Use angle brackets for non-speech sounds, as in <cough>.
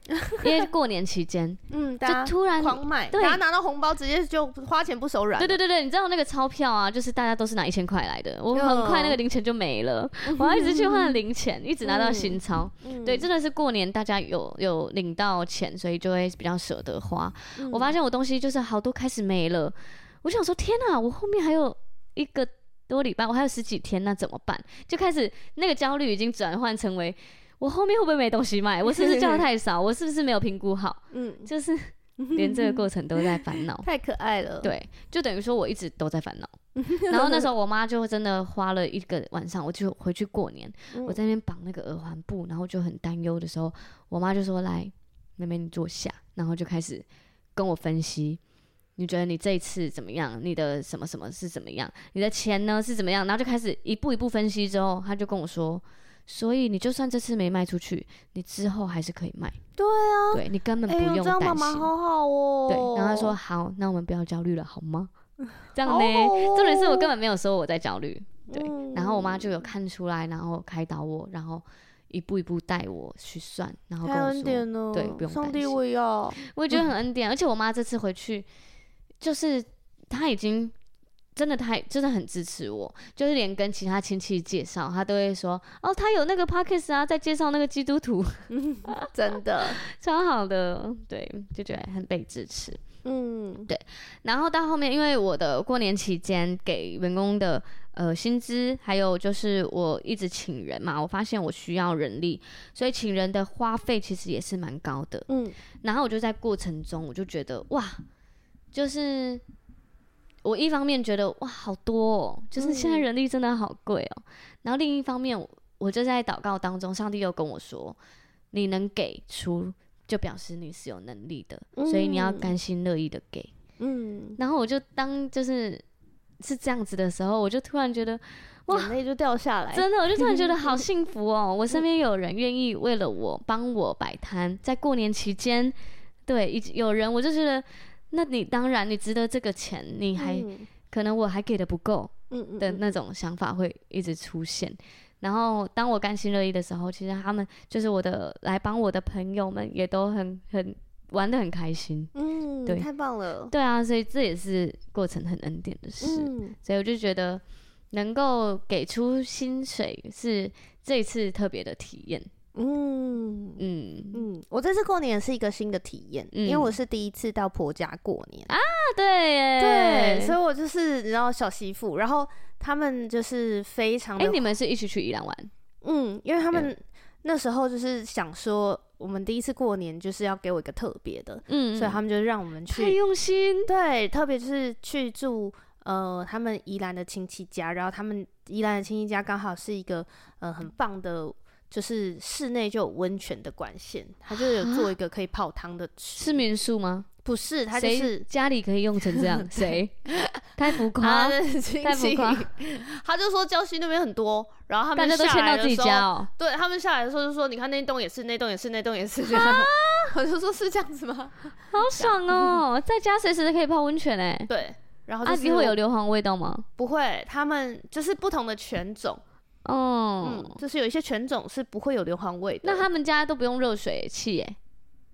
因为过年期间嗯， <laughs> 大就家突然，狂啊买，对大家拿到红包直接就花钱不手软。对对对对，你知道那个钞票啊，就是大家都是拿一千块来的，我很快那个零钱就没 <laughs> 了，我要一直去换零钱，一直拿到新钞。嗯，对，真的是过年大家有有领到钱，所以就会比较舍得花。嗯我发现我东西就是好多开始没了，我想说天哪，我后面还有一个多礼拜，我还有十几天，那怎么办？就开始那个焦虑已经转换成为。我后面会不会没东西卖？我是不是叫的太少？我是不是没有评估好？嗯，就是连这个过程都在烦恼。太可爱了。，对，就等于说我一直都在烦恼。然后那时候我妈就真的花了一个晚上，我就回去过年，嗯我在那边绑那个耳环布，然后就很担忧的时候，我妈就说：“来，妹妹你坐下。”然后就开始跟我分析。你觉得你这一次怎么样？你的什么什么是怎么样？你的钱呢是怎么样？然后就开始一步一步分析。之后，她就跟我说：“所以你就算这次没卖出去，你之后还是可以卖。对啊，对你根本哎不呦，用这样妈担妈心。好好哦。对，然后他说好，那我们不要焦虑了，好 <laughs> 吗？这样好呢，好哦重点是我根本没有说我在焦虑，对嗯然后我妈就有看出来，然后开导我，然后一步一步带我去算，然后跟太我恩说，典了，对不用哦上担帝心我也 <laughs> 要，我也觉得很恩典，而且我妈这次回去，就是她已经。真的太真的很支持我，就是连跟其他亲戚介绍，她都会说哦，她有那个 p o c k e t 啊，在介绍那个基督徒， <laughs> 真的，超好的，对，就觉得很被支持。嗯，然后到后面，因为我的过年期间给员工的呃薪资，还有就是我一直请人嘛，我发现我需要人力，所以请人的花费其实也是蛮高的。嗯，然后我就在过程中，我就觉得哇，就是我一方面觉得哇好多哦，就是现在嗯人力真的好贵哦。然后另一方面，我我就在祷告当中，上帝又跟我说，你能给出，就表示你是有能力的，所以你要嗯甘心乐意的给。嗯，然后我就当就是是这样子的时候，我就突然觉得，哇眼泪就掉下来，真的，我就突然觉 <laughs> 得好幸福哦！我嗯身边有人愿意为了我帮我摆摊，在过年期间，对，一直有人，我就觉得，那你当然你值得这个钱，你还、嗯可能我还给的不够嗯嗯的嗯那种想法会一直出现。然后当我甘心乐意的时候，其实他们就是我的来帮我的朋友们，也都很很玩的很开心。嗯，对太棒了，对啊，所以这也是过程很恩典的事。嗯，所以我就觉得能够给出薪水是这一次特别的体验。嗯。嗯，嗯，我这次过年也是一个新的体验，嗯因为我是第一次到婆家过年，啊，对耶，对，所以我就是你知道小媳妇，然后他们就是非常哎、的，你们是一起去宜兰玩？嗯，因为他们那时候就是想说，我们第一次过年就是要给我一个特别的，嗯所以他们就让我们太去，用心。对，特别就是去住呃他们宜兰的亲戚家，然后他们宜兰的亲戚家刚好是一个呃很棒的，就是室内就有温泉的管线，他就是有做一个可以泡汤的池，是民宿吗？不是，他就谁是家里可以用成这 <laughs> 样？谁？太浮他夸，的啊 <laughs> 亲太浮戚，夸，他就说礁溪那边很多，然后他大们家都下迁来到的自己时候家哦。对他们下来的时候就说：“你看那栋也是，那栋也是，那栋也是。”这样，啊 <laughs> 我就说是这样子吗？好爽 <laughs> 哦，在家随时都可以泡温泉哎、对，然后啊，就是你会有硫磺味道吗？不会？他们就是不同的犬种，哦、嗯，就是有一些犬种是不会有硫磺味的。那他们家都不用热水器哎、